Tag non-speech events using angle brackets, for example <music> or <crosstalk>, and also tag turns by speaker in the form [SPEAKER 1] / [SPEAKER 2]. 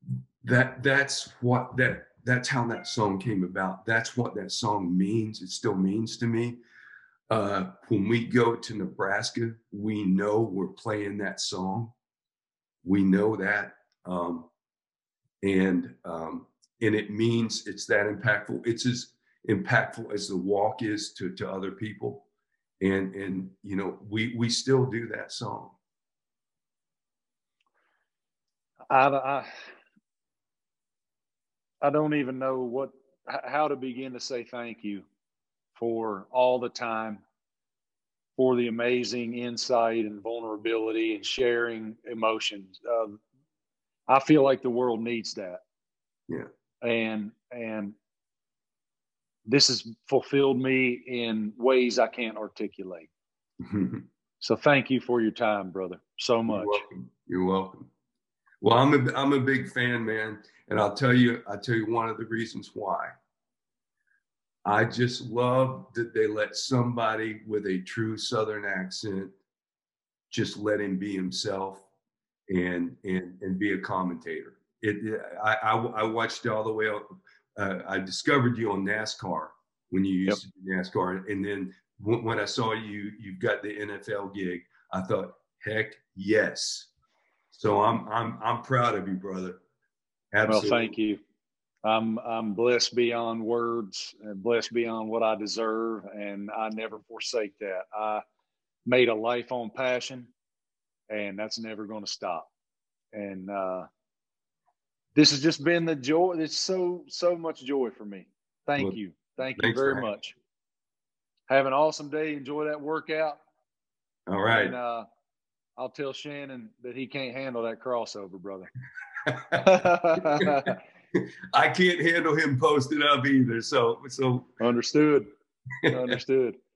[SPEAKER 1] that that's what that that's how that song came about. That's what that song means. It still means to me. Uh, when we go to Nebraska, we know we're playing that song. We know that, um, and um, and it means it's that impactful. It's as impactful as the walk is to to other people, and and you know we we still do that song.
[SPEAKER 2] I, I, I don't even know what how to begin to say thank you for all the time, for the amazing insight and vulnerability and sharing emotions. Um, I feel like the world needs that.
[SPEAKER 1] Yeah.
[SPEAKER 2] And and this has fulfilled me in ways I can't articulate. <laughs> so thank you for your time, brother, so much.
[SPEAKER 1] You're welcome. You're welcome. Well, I'm a I'm a big fan, man, and I'll tell you I'll tell you one of the reasons why. I just love that they let somebody with a true Southern accent just let him be himself and and and be a commentator. It, I, I, I watched all the way up. Uh, I discovered you on NASCAR when you used yep. to do NASCAR, and then when I saw you, you've got the NFL gig. I thought, heck yes. So I'm I'm I'm proud of you, brother.
[SPEAKER 2] Absolutely. Well, thank you. I'm I'm blessed beyond words and blessed beyond what I deserve, and I never forsake that. I made a life on passion, and that's never going to stop. And uh, this has just been the joy. It's so so much joy for me. Thank well, you, thank you very much. Have an awesome day. Enjoy that workout.
[SPEAKER 1] All right.
[SPEAKER 2] And, uh, I'll tell Shannon that he can't handle that crossover, brother. <laughs>
[SPEAKER 1] I can't handle him posting up either. So, so
[SPEAKER 2] understood. <laughs> Understood.